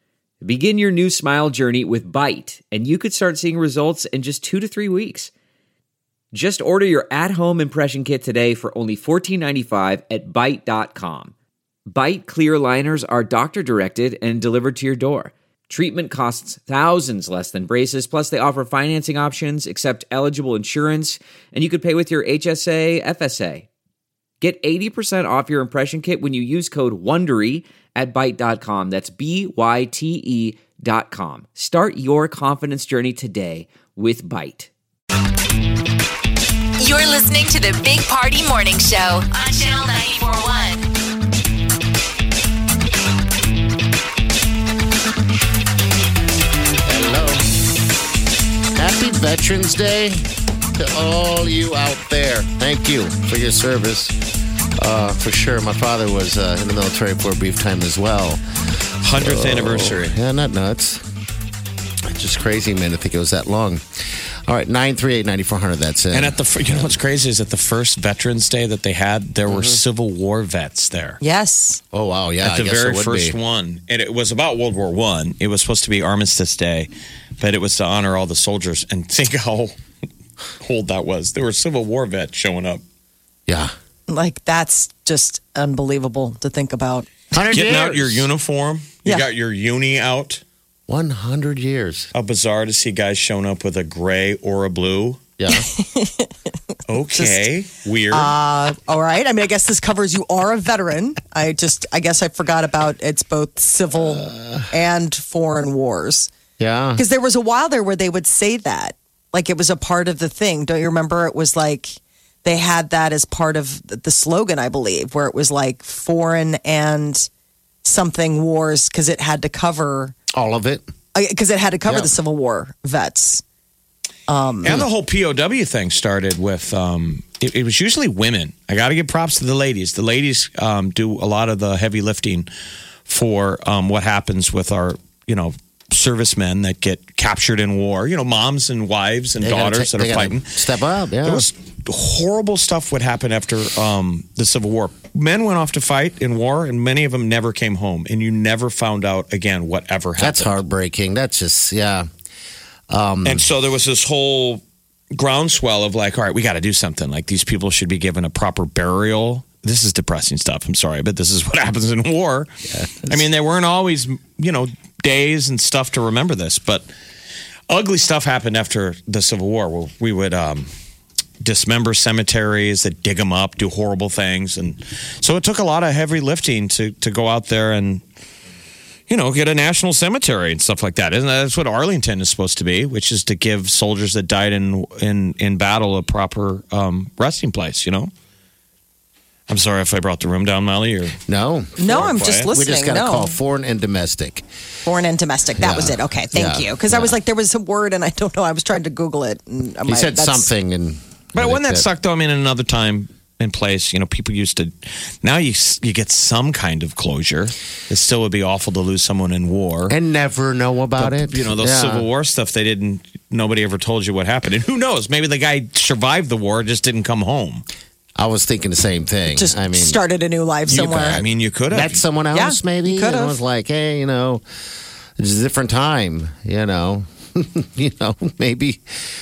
Begin your new smile journey with Bite, and you could start seeing results in just two to three weeks. Just order your at home impression kit today for only $14.95 at Byte.com. Bite clear liners are doctor directed and delivered to your door. Treatment costs thousands less than braces, plus, they offer financing options, accept eligible insurance, and you could pay with your HSA, FSA. Get 80% off your impression kit when you use code WONDERY at Byte.com. That's b y t e dot com. Start your confidence journey today with Byte. You're listening to the Big Party Morning Show on Channel 941. Hello. Happy Veterans Day to all you out there. Thank you for your service. Uh, for sure. My father was uh, in the military for a brief time as well. 100th anniversary. Yeah, not nuts. Just crazy, man, to think it was that long. All right, 938 9400. That's it. And at the fir- you know what's crazy is at the first Veterans Day that they had, there were Civil War vets there. Yes. oh, wow. Yeah. Mm-hmm. At the I guess very it would first be. one, and it was about World War One. It was supposed to be Armistice Day, but it was to honor all the soldiers. And think how old that was. There were Civil War vets showing up. Yeah. Like that's just unbelievable to think about. 100 Getting years. out your uniform. You Yeah. got your uni out. 100 years. How bizarre to see guys showing up with a gray or a blue. Yeah. Okay. Weird. All right. I mean, I guess this covers you are a veteran. I just, I guess I forgot about it's both civil and foreign wars. yeah. Because there was a while there where they would say that. Like it was a part of the thing. Don't you remember? It was like they had that as part of th- the slogan, I believe, where it was like foreign and something wars because it had to cover, All of it. because it had to cover Yeah. the Civil War vets. And the whole POW thing started with um, it, it was usually women. I got to give props to the ladies. The ladies um, do a lot of the heavy lifting for um, what happens with our, you know, servicemen that get captured in war. You know, moms and wives and They gotta daughters take- that they are gotta fighting. Step up. Yeah. There was horrible stuff would happen after um, the Civil War. Men went off to fight in war, and many of them never came home, and you never found out again whatever happened. That's heartbreaking. That's just, yeah. And so there was this whole groundswell of like, all right, we got to do something. Like these people should be given a proper burial. This is depressing stuff. I'm sorry, but this is what happens in war. I mean, there weren't always, you know, days and stuff to remember this, but ugly stuff happened after the Civil War. Where we would um, dismember cemeteries, that dig them up, do horrible things, and so it took a lot of heavy lifting to to go out there and you know, get a national cemetery and stuff like that. Isn't that, that's what Arlington is supposed to be, which is to give soldiers that died in in in battle a proper um, resting place. You know. I'm sorry if I brought the room down, Molly. Or No. No, I'm just We listening. just got to no. call foreign and domestic. Foreign and domestic. That was it. Okay, thank Yeah. you. Because I was like, there was a word, and I don't know. I was trying to Google it. And He said something, and but I wouldn't think that suck though? I mean, in another time and place, you know, people used to. Now you s- you get some kind of closure. It still would be awful to lose someone in war. and never know about it. You know, those Yeah. Civil War stuff. They didn't. Nobody ever told you what happened. And who knows? Maybe the guy survived the war, just didn't come home. I was thinking the same thing. Just I mean, started a new life I somewhere. mean, you could have. met someone else, Yeah, maybe. you and I could've. was like, hey, you know, it's a different time. You know, you know, maybe